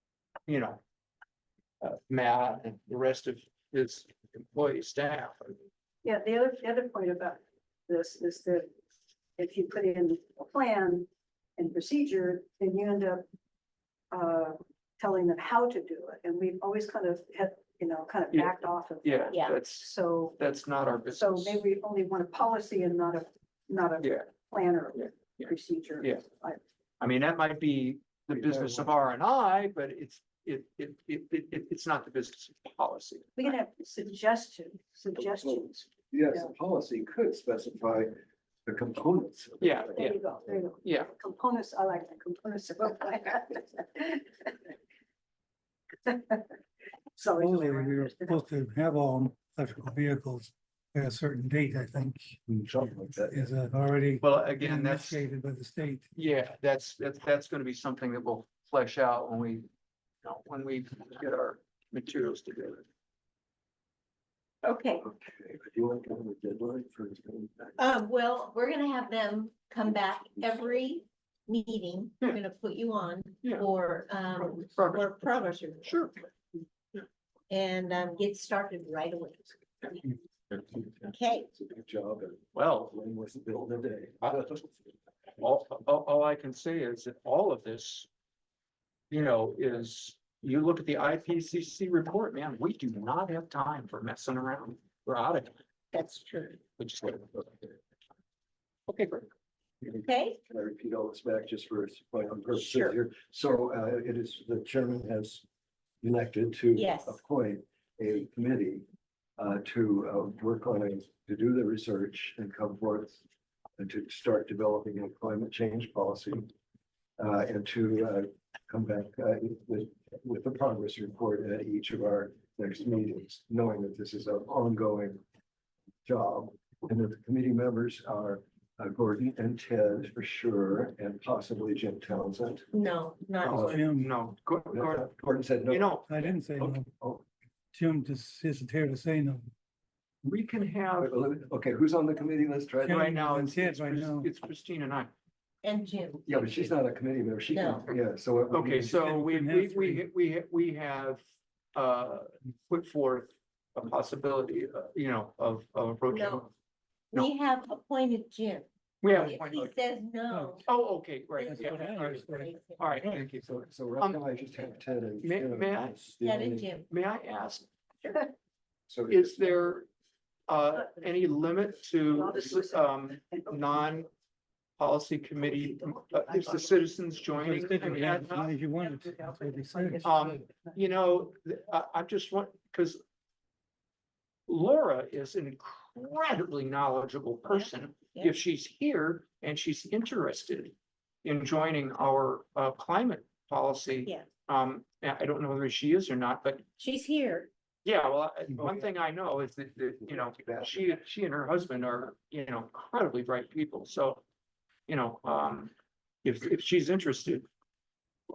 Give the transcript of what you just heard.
You know. Uh, Matt and the rest of his employee staff. Yeah, the other, the other point about this is that if you put in a plan and procedure, then you end up uh, telling them how to do it, and we've always kind of had, you know, kind of Yeah. backed off of. Yeah, that. Yeah. that's, So, that's not our so business. maybe we only want a policy and not a, not a Yeah, plan or Yeah, yeah. procedure. Yeah. I- I mean, that might be the business of R and I, but it's, it, it, it, it, it- it's not the business of policy. We can have suggestions, suggestions. Oh, Yes, Yeah. the policy could specify the components. of the Yeah, plan. There you go, there you go. Yeah, Components, I like the components of a plan. So. it's Only around. we were supposed to have all electrical vehicles at a certain date, I think. Something like that. Is uh, already well, again, that's. initiated by the state. Yeah, that's, that's, that's gonna be something that we'll flesh out when we, you know, when we get our materials together. Okay, Okay, but you want to give them a deadline for it coming back? um, well, we're gonna have them come back every meeting. We're gonna put you on Yeah. for, um, Progress. for progress report Sure. and, um, get started right away. Okay. It's a big job and Well, one was built in a day. all, all, all I can say is that all of this, you know, is, you look at the IPCC report, man, we do not have time for messing around. We're out of, here. That's true. we just gotta. Okay, great. Okay, Can I repeat all this back just for my own purposes Sure. here? So uh, it is, the chairman has elected to Yes. appoint a committee uh, to uh, work on it, to do the research and come forth and to start developing a climate change policy uh, and to uh, come back uh, with, with the progress report at each of our next meetings, knowing that this is an ongoing job and that the committee members are uh, Gordon and Ted for sure, and possibly Jim Townsend. no, Oh, not, Jim, No, go, go, Gordon said, you no, know, I didn't say no. oh. Jim just isn't here to say no. we can have, Wait, let me- okay, who's on the committee? Let's try. Yeah. that. right now, it's, it's Kids right now. it's Christine and I. and Jim. Yeah, but she's not a committee member. She can, yeah, so. it would be- Okay, so didn't we, have we, we, three. we, we have, uh, put forth a possibility, uh, you know, of, of approaching. No. We have appointed Jim. We have, a If point. he says no. oh, okay, right, then That's yeah, what I all right, asked. raise it. all right, thank you. So, so right now I just have Ted and. May- Jim may I? as the Yeah, and only- Jim. May I ask, So is there, uh, any limit to, um, non-policy committee, uh, is the citizens joining? Because I you mean, I- had as many I- as you wanted. to. That's what they said. Um, You know, th- I, I just want, because Laura is an incredibly knowledgeable person. Yeah. if she's here and she's interested in joining our uh climate policy. Yeah. Um, I I don't know whether she is or not, but She's here. yeah, well, I- Mhm. one thing I know is that, that, you know, she, she and her husband are, you know, incredibly bright people, so. You know, um, if, if she's interested.